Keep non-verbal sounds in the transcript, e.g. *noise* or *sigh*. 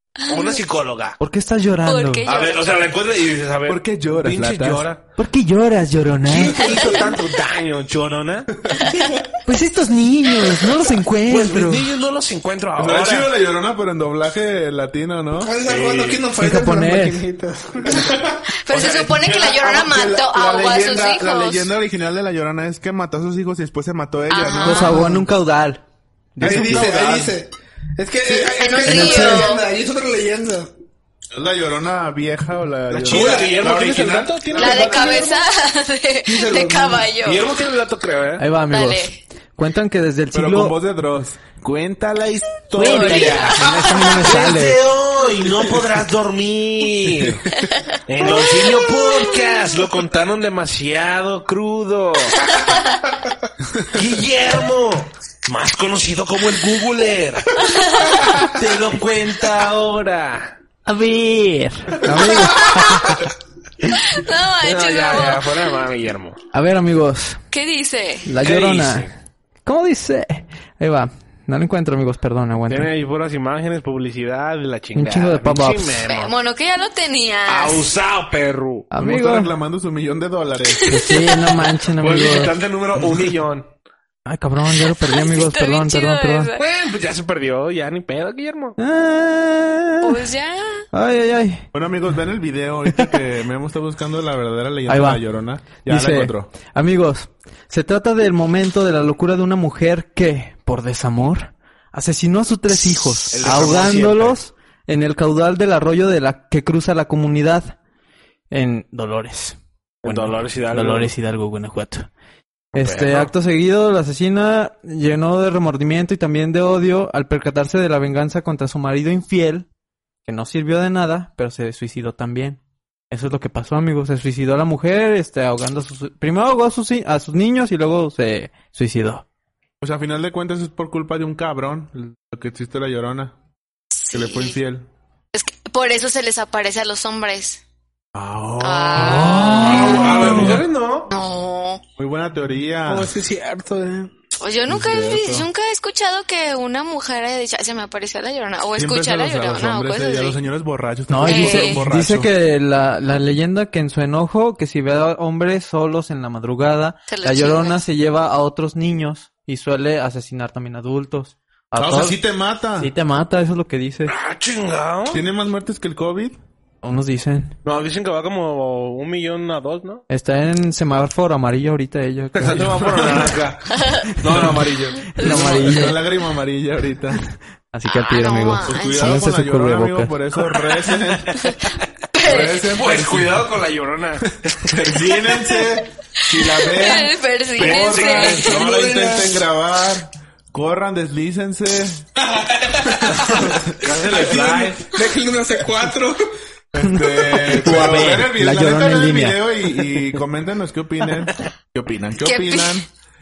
O una psicóloga. ¿Por qué estás llorando? ¿Por qué? A ver, o sea, la encuentra y dices, a ver. ¿Por qué lloras, Pinche latas? llora. ¿Por qué lloras, llorona? ¿Quién te hizo tanto daño, llorona? Pues estos niños, no los Pues encuentro. mis niños no los encuentro O sea, ahora. Pues es chido la llorona, pero en doblaje latino, ¿no? Ahí está jugando Kingdom En Fighters en japonés. *laughs* las maquinitas. Pero se supone que la llorona mató La a a sus leyenda- La hijos. leyenda original de la llorona es que mató a sus hijos y después se mató ella, Ajá. ¿no? ah, Los ahogó en un caudal. Ahí dice, caudal. ahí dice. Es que eh, En es, un que hay río. otra leyenda, ahí es otra leyenda. ¿Es la llorona vieja o la, llorona? Chida, la Guillermo, ¿tienes el original? dato? ¿Tienes La *laughs* el de dato? cabeza *laughs* de, de caballo. Guillermo tiene el dato, creo, ¿eh? Ahí va, amigos. Dale. Cuentan que desde el Pero siglo... con voz de Dross. Cuenta la Cuéntala. Eso a mí no me sale. Desde hoy no podrás dormir. En los niños podcast lo contaron demasiado crudo. Guillermo, más conocido como el Googler, te lo cuenta ahora. A ver. No manches, no. fuera de mami, Guillermo. A ver, amigos. ¿Qué dice? La ¿Qué llorona. dice? ¿Cómo dice? Ahí va. No lo encuentro, amigos. Perdón, Tiene aguanta. ahí puras imágenes, publicidad y la chingada. chingo de pop-ups. Pinche memo. Bueno, que ya lo tenías. Abusado, perro. Amigo. Amigos. reclamando su millón de dólares. Sí, no manchen, Pues, amigos. Publicitante número un millón. *laughs* Ay, cabrón, ya lo perdí, amigos. Está bien Perdón, chido perdón, perdón. eso. Bueno, pues ya se perdió, ya ni pedo, Guillermo. Ah. Pues ya. Ay, ay, ay. Bueno amigos, ven el video ahorita que me hemos estado buscando la verdadera leyenda Ahí de va. la llorona. Ya Dice, la encontró. amigos, se trata del momento de la locura de una mujer que, por desamor, asesinó a sus tres El hijos, desamor ahogándolos en el caudal del arroyo de la que cruza la comunidad en Dolores. Bueno, Dolores Hidalgo. Dolores Hidalgo, Guanajuato. Este Bueno. acto seguido, la asesina llenó de remordimiento y también de odio al percatarse de la venganza contra su marido infiel, que no sirvió de nada, pero se suicidó también. Eso es lo que pasó, amigos. Se suicidó la mujer, este, ahogando a sus... Primero ahogó a sus, hi- a sus niños y luego se suicidó. Pues a final de cuentas es por culpa de un cabrón lo que existe la llorona, que le fue Sí. infiel. Por eso se les aparece a los hombres. Ah, A ver, mujeres no. no. Muy buena teoría. Oh, sí, es cierto, eh. Pues yo nunca he, vi- nunca he escuchado que una mujer haya dicho, "Ay, se me apareció la llorona, o Siempre escuchar se la los- a los llorona, o hombres, cosas eh, y a los *laughs* así. señores borrachos. No, y también dice- por un borracho. Dice que la, la leyenda que en su enojo, que si ve a hombres solos en la madrugada, Se los la llorona chinga. se lleva a otros niños y suele asesinar también adultos. A Ah, o sea, todos- sí te mata. Sí te mata, eso es lo que dice. Ah, chingado. ¿Tiene más muertes que el COVID? Unos dicen. No, dicen que va como un millón a dos, ¿no? Está en semáforo amarillo ahorita ella. creo. *laughs* Exacto, va por naranja. No, no, *laughs* amarillo. El amarillo. La lágrima amarilla ahorita. Así que al Ah, tiro, no amigo. manches. Pues Ay, cuidado con la sí. Pónganse su llorona, amigo. cubrebocas. Por eso recen. recen. *laughs* Pues cuidado con la llorona. Persínense. Si la ven, *laughs* Persíguense. corran. No la intenten grabar. Corran, deslícense. Cáncer de fly. Déjenle un AC4. *laughs* Este, pero a ver, vean el video, la neta, la llorona vean en el línea. video y, y coméntenos qué opinan. ¿Qué opinan? ¿Qué, ¿Qué opi- opinan?